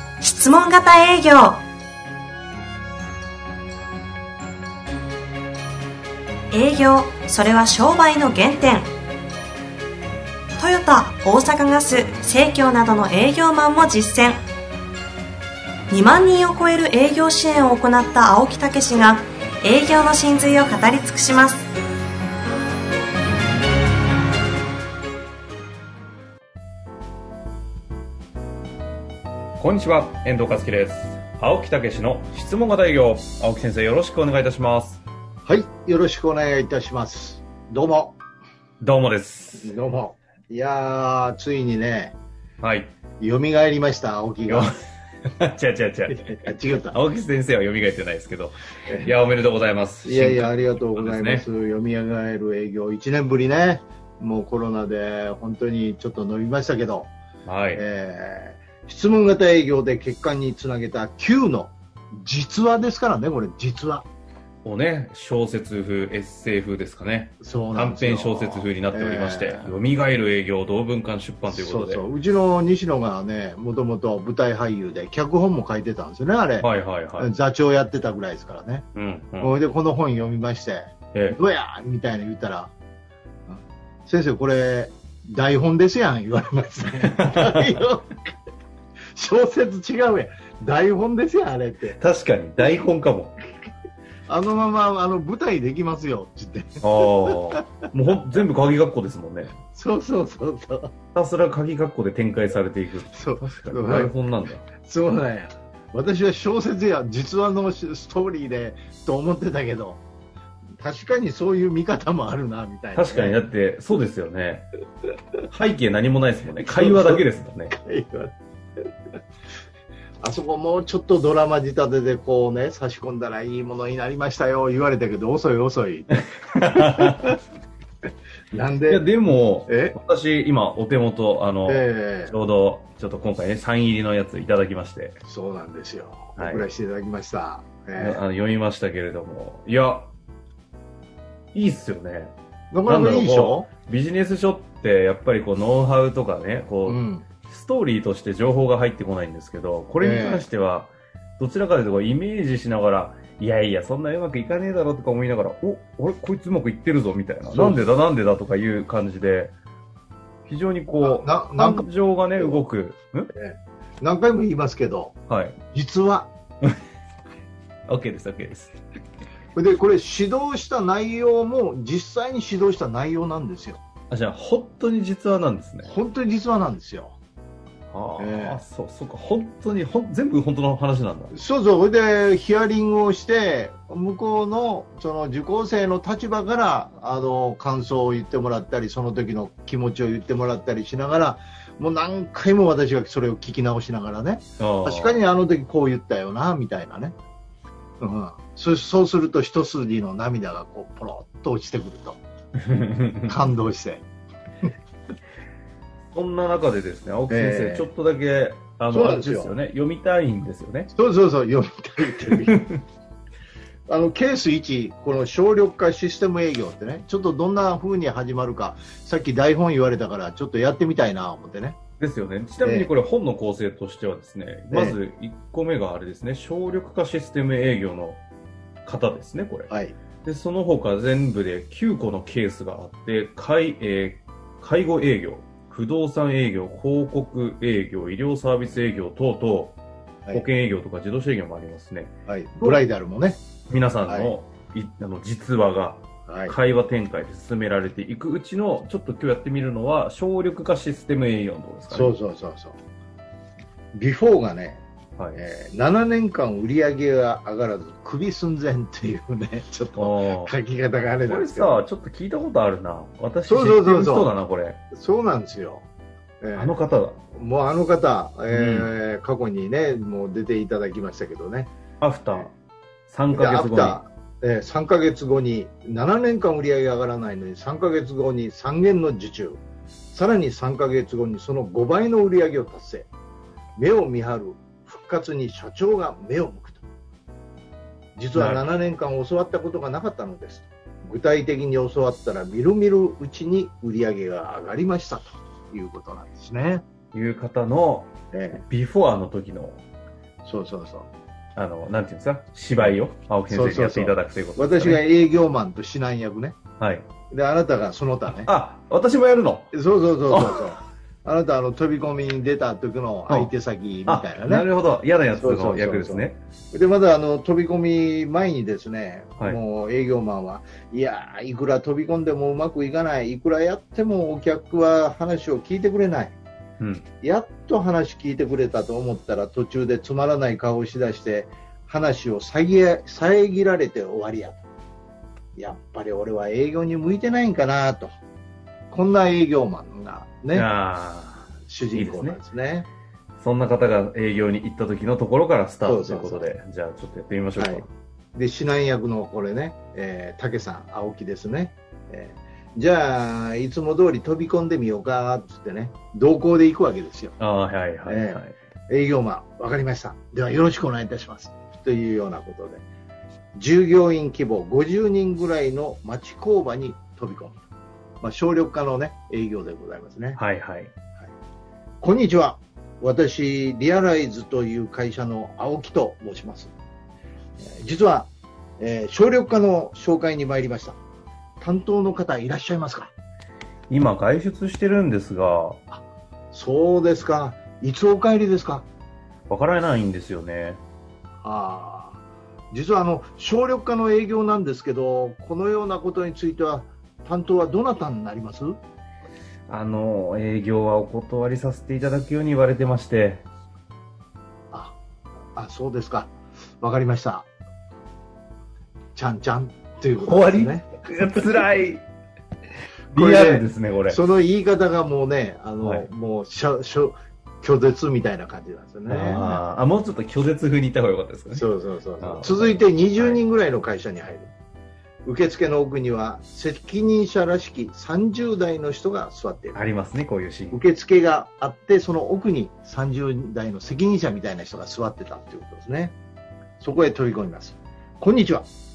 質問型営業営業それは商売の原点トヨタ大阪ガス生協などの営業マンも実践2万人を超える営業支援を行った青木武しが営業の真髄を語り尽くしますこんにちは、遠藤和樹です。青木武の質問型営業、青木先生よろしくお願いいたします。はい、よろしくお願いいたします。どうも、どうもです。どうも。いやー、ついにね、はい。 蘇りました、青木よが。違う違う違う。あ違った。青木先生は蘇ってないですけど。いや、おめでとうございます。いやいや、あ新りがとうございます。蘇る営業、1年ぶりね、もうコロナで本当にちょっと伸びましたけど、刊。はい。えー質問型営業で結果につなげた Q の実話ですからね、これ、実話。をね、小説風、エッセイ風ですかね。そうなん短です編よ小説風になっておりまして、えー蘇る営業同文館出版ということで。そうそううちの西野がね、もともと舞台俳優で、脚本も書いてたんですよね、あれ、はいはいはい。座長やってたぐらいですからね、うん、うん。それでこの本読みまして、ええどうやみたいな言ったら、うん先生、これ、台本です やん、言われましたね台本小説違うやん、台本ですやん、あれって、確かに、台本かも。あのままあの舞台できますよって言って、ああ。もうほん全部鍵括弧ですもんね。そうそうそうそう、ひたすら鍵括弧で展開されていく。そう確かに台本なんだ。そうなんや。私は小説や実話のストーリーでと思ってたけど、確かにそういう見方もあるな、みたいな、確かに、だって、そうですよね。背景何もないですもんね。会話だけですもんね。 あそこもうちょっとドラマ仕立てでこうね差し込んだらいいものになりましたよ言われたけど遅い 遅いなんいや、ででも、え私、今、お手元、あの、ええちょうど、ちょっと今回ね、サイン入りのやついただきまして、そうなんですよはい送らせていただきました、あえの読みましたけれども、いや、いいっすよね。えなかなかいいでしょビジネス書って、やっぱりこう、ノウハウとかね、こう、うんストーリーとして情報が入ってこないんですけど、これに関しては、どちらかというとこうイメージしながら、いやいや、そんなうまくいかねえだろとか思いながら、お、あれ、こいつうまくいってるぞみたいな、そうなんでだ、なんでだとかいう感じで、非常にこう、ななんか感情がね、動く。ん何回も言いますけどはい。実は OK です、OK です。でこれ指導した内容も実際に指導した内容なんですよあ、じゃあ、本当に実話なんですね。本当に実話なんですよああ、ええそう、そうか、本当に、ほん全部本当の話なんだ。そうそう、それでヒアリングをして、向こうのその受講生の立場からあの感想を言ってもらったり、その時の気持ちを言ってもらったりしながら、もう何回も私がそれを聞き直しながらね、ああ確か。にあの時こう言ったよな、みたいなね。うん、そそうすると一筋の涙がこうポロッと落ちてくると感動して そんな中でですね、青木先生、ええちょっとだけ、あそうの、あなんれでですすよよね、読みたいんですよね。そうそうそう読みたいって いうあのケース1この省力化システム営業ってねちょっとどんな風に始まるかさっき台本言われたからちょっとやってみたいな思ってねですよね。ちなみえにえこれ本の構成としてはですね、まず1個目があれですね、省力化システム営業の方ですね、これ。はいで、その他全部で9個のケースがあって、介,、えー介護営業、不動産営業、広告営業、医療サービス営業等々、保はい、険営業とか自動車営業もありますね。はい、ブライダルもね、皆さんの,、い、あの実話がはい、会話展開で進められていくうちの、ちょっと今日やってみるのは、省力化システム営業のところですかね。そうそうそうそうビフォーがね、はい。えー7年間売り上げが上がらず首寸前っていうねちょっあとー書き方があれなこんれですけどさ、ちょっと聞いたことあるな。私、そうそ知っうそうそうてる人だな、これ。そうなんですよ、えーあの方だ。もうあの方、えー過去にね、もう出ていただきましたけどね、アフター。3でヶア月フ後ター、えー3ヶ月後に、7年間売り上げ上がらないのに、3ヶ月後に3減の受注、さらに3ヶ月後にその5倍の売り上げを達成、目を見張る復活に社長が目を向くと、実はなる7年間教わったことがなかったのです、具体的に教わったら、みるみるうちに売り上げが上がりましたということなんですね。いう方のえビフォアの時の、えそうそうそう。あの、なんていうんですか、芝居を青木先生にやっていただくということです私ね、が営業マンと指南役ね。はい。で、あなたがその他ね。あ、私もやるのそうそうそうそうそう。あなた、あの、飛び込みに出た時の相手先みあたい、ななね。るほど。嫌なやつそうそうそうのそう役ですね。で、まだ、あの、飛び込み前にですね、はいもう営業マンは、いやー、いくら飛び込んでもうまくいかない。いくらやってもお客は話を聞いてくれない。うん。やっと話聞いてくれたと思ったら、途中でつまらない顔をしだして、話を遮ら遮られて終わりやと。やっぱり俺は営業に向いてないんかなと。こんな営業マンがね、ああ。主人公なんですね。そんな方が営業に行った時のところからスタートとそいううそうこそとうで、じゃあちょっとやってみましょうか。はいで、指南役のこれね、えー、竹さん、青木ですね。えーじゃあ、いつも通り飛び込んでみようか、つってね、同行で行くわけですよ。ああ、はいはいはい。営業マン、わかりました。ではよろしくお願いいたします。というようなことで、従業員規模50人ぐらいの町工場に飛び込む。まあ、省力化のね、営業でございますね。はいはい。こんにちは。私、リアライズという会社の青木と申します。えー実は、えー省力化の紹介に参りました。担当の方いらっしゃいますか今外出してるんですが、わそうですか。いつお帰りですかからないんですよね。ああ実はあの省力化の営業なんですけどこのようなことについては担当はどなたになりますあの、営業はお断りさせていただくように言われてまして。ああそうですかわかりましたちゃんちゃんということですね辛い。これねリアルですね、これ。その言い方がもうねあの、はいもうしゃしょ拒絶みたいな感じなんですよねあーあ、もうちょっと拒絶風に言った方が良かったですかね。そうそうそうそあうー続いて20人ぐらいの会社に入る、受付の奥には責任者らしき30代の人が座っているありますね、こういうシーン。受付があって、その奥に30代の責任者みたいな人が座ってたっていうことですね。そこへ飛び込みます。こんにちは。